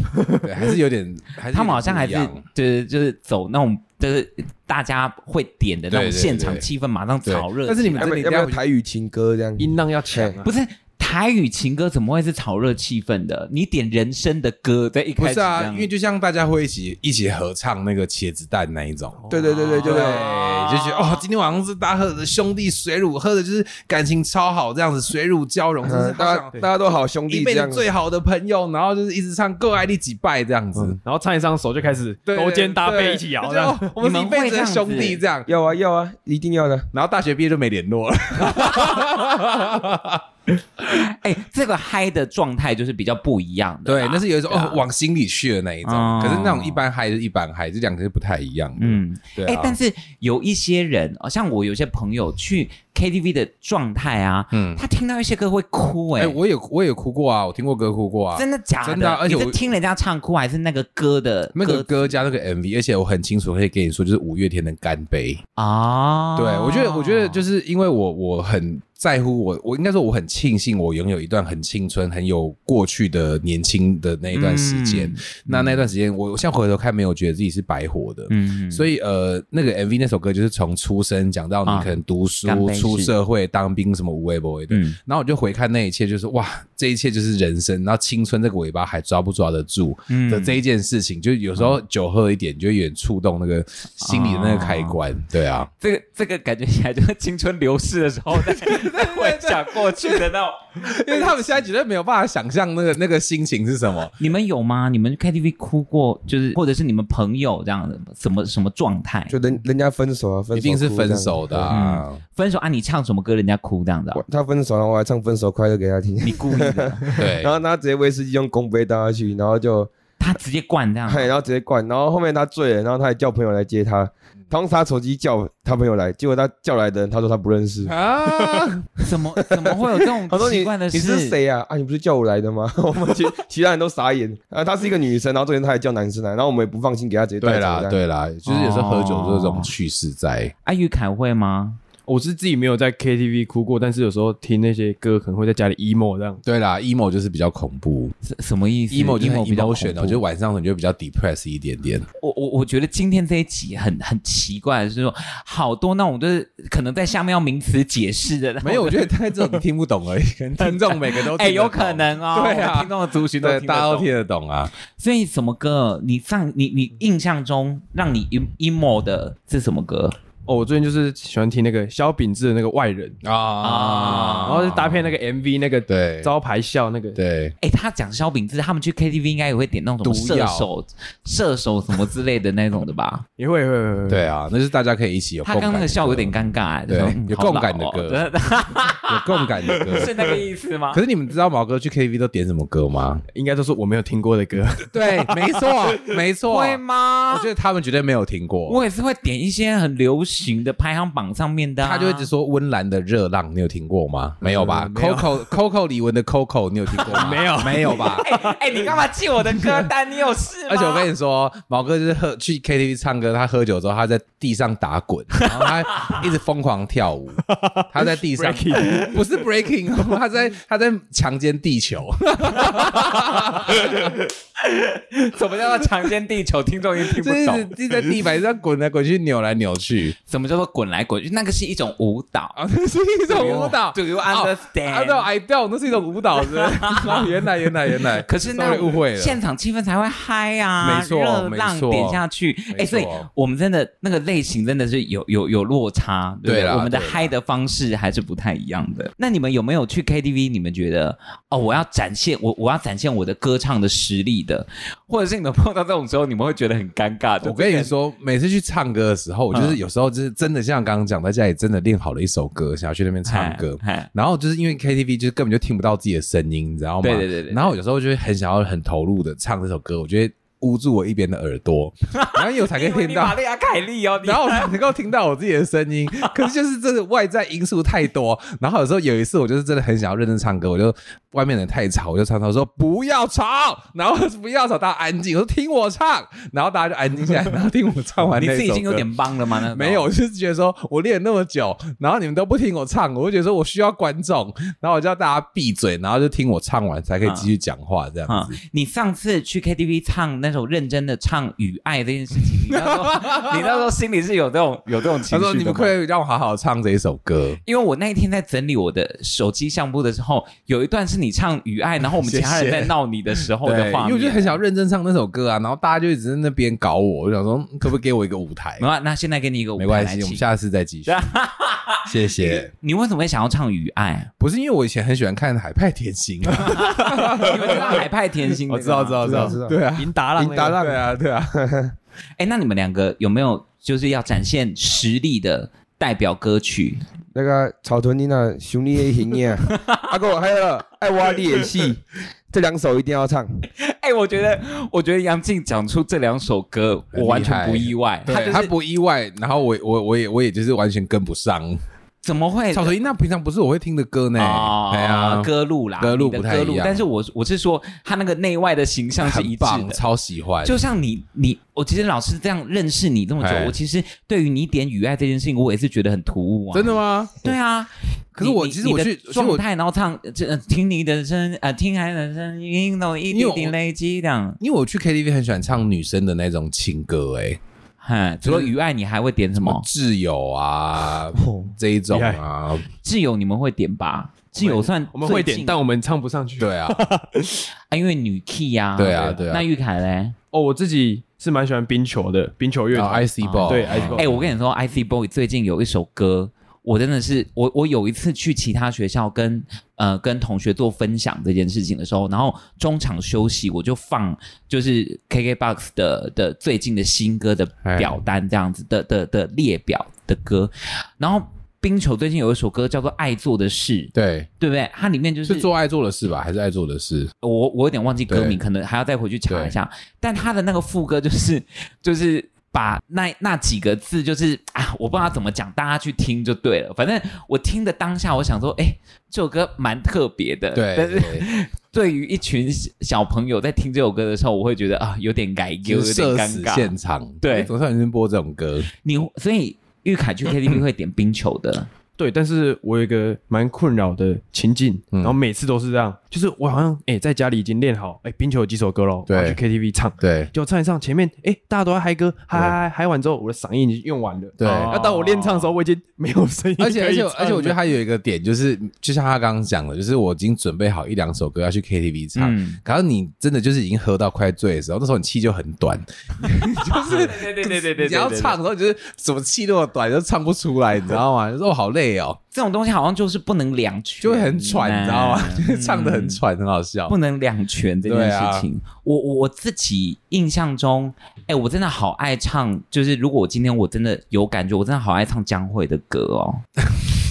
对，还是有点，还是他们好像还是有点不一样就是就是走那种就是大家会点的那对种对现场对气氛，马上对炒热起来，但是你们要真不的一要定不要要去台语情歌这样？音浪要强 啊。不是台语情歌怎么会是炒热气氛的？你点人生的歌在一不开始是这啊，样，因为就像大家会一起一起合唱那个茄子蛋那一种，对对对对对对，对。就觉得哦，今天晚上是大家喝的兄弟水乳，喝的就是感情超好，这样子水乳交 融，哦真是嗯好大想家大家都好兄一弟辈这子样，最好的朋友，然后就是一直唱够爱你几拜这样嗯子，然后唱一唱手就开始对勾肩搭背一起摇，这样，对就哦我们是一辈子的兄弟这样。要啊要啊，一定要的。然后大学毕业就没联络了，啊哎、这个嗨的状态就是比较不一样的啦。 对，那是有一种对啊哦往心里去的那一种，哦可是那种一般嗨是一般嗨，这两个是不太一样的。嗯，嗯，对哎、啊但是有一些人，哦像我有些朋友去 KTV 的状态啊，嗯，他听到一些歌会哭哎、哎，我也我也哭过啊，我听过歌哭过啊，真的假的？真的啊而且你我是听人家唱哭，还是那个歌的那个歌歌加那个 MV，而且我很清楚可以跟你说，就是五月天的《干杯》啊？对我觉得，我觉得就是是因为我我很在乎我，我应该说我很庆幸我拥有一段很青春、很有过去的年轻的那一段时间。那那段时间，我我现在回头看，没有觉得自己是白活的。嗯所以以呃，那个 MV 那首歌就是从出生讲到啊你可能读书、干杯出是社会、当兵什么无微不微的，嗯然后我就回看那一切，就是哇，这一切就是人生，然后青春这个尾巴还抓不抓得住嗯的这一件事情，就是有时候酒喝一点，就有点触动那个心里的那个开关，对啊，这个这个感觉起来就是青春流逝的时候，在在回想过去的那种。因为他们现在绝对没有办法想象那个 那个心情是什么。你们有吗？你们 KTV 哭过，就是或者是你们朋友这样的什么什么状态？就人人家分手啊，分手一定是哭这样分手的、啊，分手啊，你唱什么歌，人家哭这样的啊、我他分手，然后我还唱《分手快乐》给他听，你 故意的，对然，后他直接威士忌用公杯倒下去，然后就，他直接灌这啊样。嘿，然后直接灌，然后后面他醉了，然后他还叫朋友来接他，当时他手机叫他朋友来，结果他叫来的人他说他不认识，啊，怎么怎么会有这种 他说你奇怪的你事？是谁啊？啊，你不是叫我来的吗？ 我 们其其他人都傻眼，啊，她是一个女生，然后这个人她还叫男生来，然后我们也不放心给她直接带对走这啦，样，对哦啦，就是有时候喝酒就是这种趣事在。啊，玉凯会吗？ 我是自己没有在 KTV 哭过，但是有时候听那些歌可能会在家里 emo 这样。对啦，emo 就是比较恐怖什什么意思，emo 就是比较恐 emotion，怖我觉得晚上可能就比较 depress 一点点。我我我觉得今天这一集很很奇怪，就是说好多那种就是可能在下面要名词解释的，没有，我觉得大概这种你听不懂 而已，可能听众每个都听得懂哎、有可能 哦，对我们啊，听众的族群都对，听大家得都懂。听得懂啊。所以什么歌？你上你你印象中让你 emo 的是什么歌？哦，我最近就是喜欢听那个萧秉治的那个外人，啊然后就搭配那个 MV 那个对招牌笑那个，对，哎、他讲萧秉治，他们去 KTV 应该也会点那种什么毒射药手、射手什么之类的那种的吧？也会会会会对啊，那是大家可以一起 有他共刚感的刚那个笑有点歌尴尬、欸，对就说嗯有好老共感的哦歌真 的有共感的歌。 是那个意思吗可？是你们知道毛哥去 KTV 都点什么歌吗？应该都是我没有听过的 歌。对，没错， 没错会吗我？觉得他们绝对没有听过。我也是会点一些很流行的排行榜上面的、啊，他就一 直说温岚的《热浪》，你有听过吗？没有吧嗯没有？Coco Coco 李玟的 Coco，你有听 过吗？没有，没有吧？哎、哎你干嘛记我的歌单？你有事吗？而且我跟你说，毛哥就是喝去 KTV 唱歌，他喝酒之后，他在地上打 滚，然后他一直疯狂跳舞，他在地上 不是 breaking，哦他在他在强奸地球，什么叫做强奸地球？听众也听不就是一懂。直一直在地板上滚来滚去，扭来 扭去，什么叫做滚来滚去？那个是一种舞蹈。哦啊，那是一种舞蹈 Do。you 啊 understand？、 no, I don't，那是一种舞蹈，是 不是啊原来原来原来，可是那 Sorry，误会了。现场气氛才会嗨啊，没错热没浪错点下去，哎、没错所以我们真的那个类型真的是有有有落差，对不对啦我们的对啦嗨的方式还是不太一样的。那你们有没有去 KTV？你们觉得哦，我要展现我我要展现我的歌唱的实力的，或者是你们碰到这种时候，你们会觉得很尴尬的？我跟你说，每次去唱歌的时候，我嗯就是有时候就是真的像刚刚讲，在家里真的练好了一首歌，想要去那哎边唱歌。嗨嗨然后就是因为 KTV 就是根本就听不到自己的声音，你知道吗？嗯对对对对对然后有时候就会很想要很投入的唱这首歌，我就会捂住我一边的耳 朵，然后有才可以因为听你到玛。丽亚凯莉哦，你然后我才能够听到我自己的声音，可是就是真的外在因素太多。然后有时候有一次，我就是真的很想要认真唱歌，我就外面人太吵，我就常常说不要吵，然后不要吵，大家安静，我说听我唱，然后大家就安静下来，然后听我唱完你那自己已首经有歌点帮了吗？那时候没有，我 就是觉得说我练了那么久，然后你们都不听我唱，我就觉得说我需要观众，然后我叫大家闭嘴，然后就听我唱完才可以继续讲话这样啊、子。你上次去 KTV 唱那首认真的唱《雨爱》这件事 情，你那时候你那时候心里是有这种有这种情他绪的说：“吗你们可以让我好好唱这一首歌。因为我那一天在整理我的手机相簿的时候，有一段是你唱《雨爱》，然后我们其他人 谢谢在闹你的时”候对，的画因为我就面。很想认真唱那首歌啊，然后大家就一直在那边搞我，我就想说嗯可不可以给我一 个舞台没？关，那现在给你一个舞没台关来系，起我们下次 再继续。谢谢。你为什么会想要唱《雨爱不是因为我以前很喜欢看《海派甜心》啊，》？你们知道海派甜 心？啊我知道知。道知道知道对啊，林达浪，林达浪对啊对啊，哎，那你们两个有没有就是要展现实力的代表歌曲？那个草屯妮娜熊丽的行业，阿啊哥还有爱挖 你演戏，这两首一定要唱。哎、我觉得，我觉得杨静讲出这两首歌，很我完厉害 全不意外。他就对是他不意外，然后我我我也我也就是完全跟不上，怎么会？啊草头音那平常不是我会听的歌呢，哦哎呀，歌路啦，歌路你的不太一歌路样但是我我是说，他那个内外的形象是一很致的，棒，超喜欢，就像你，你我其实老师这样认识你这么久哎，我其实对于你点语爱这件事情，我也是觉得很突兀啊。真的吗？对啊，可是你我你其实你我的去其实状我态，然后唱这呃听你的声啊，听海的声音，那种一因为点我点累积这样。因为我去 KTV 很喜欢唱女生的那种情歌、哎，嗨，除了语爱，你还会点什什么么？挚友啊、这一种啊，挚友你们会点吧？挚友算 我们会最点，近但我们唱不上 去。对啊，啊，因为女 key 呀。对啊对啊那玉凯嘞？哦，我自己是蛮喜欢冰球的，冰球乐然后团。 IC Ball，嗯对，IC Ball 哎，我跟你说，IC Boy 最近有一首歌，我真的是我我有一次去其他学校跟呃跟同学做分享这件事情的时候，然后中场休息我就放就是 KKBOX 的的最近的新歌的表单这样子的的的列表的歌，然后冰球最近有一首歌叫做《爱做的事》，对，对不对？它里面就是是做爱做的事吧？还是爱做的事？我我有点忘记歌对名，可能还要再回去查一下。 但他的那个副歌就是就是把那那几个字就是啊，我不知道怎么讲，大家去听就对了。反正我听的当下，我想说，哎，这首歌蛮特别的。呃 对，但是对对于一群小朋友在听这首歌的时候，我会觉得啊，有点改就丢，是有点社尴死现尬。场，对总算有人播这种歌，你所以玉凯去 KTV 会点冰球的，对，但是我有一个蛮困扰的情境，嗯然后每次都是这样，就是我好像哎、在家里已经练好哎、冰球有几首歌咯，我对要去 KTV 唱， 对就唱一唱，前面哎、大家都在嗨歌，嗨嗨嗨嗨完之后，我的嗓音已经用完了，对。那到我练唱的时候，我已经没有声音可而以且唱了，而且而且，我觉得还有一个点就是，就像他刚刚讲的，就是我已经准备好一两首歌要去 KTV 唱，嗯可是你真的就是已经喝到快醉的时候，那时候你气就很短， 就是对对对对你要唱的时候就是怎么气那么短，就唱不出来，你知道 吗？就说哦好累哦，这种东西，好像就是不能两全，就会很喘，你知道吗？ 嗯就是 唱的很喘，很好笑不。能两全这件事情。我我我自己印象中，哎、我真的好爱唱，就是如果我今天我真的有感觉，我真的好爱唱江蕙的歌哦，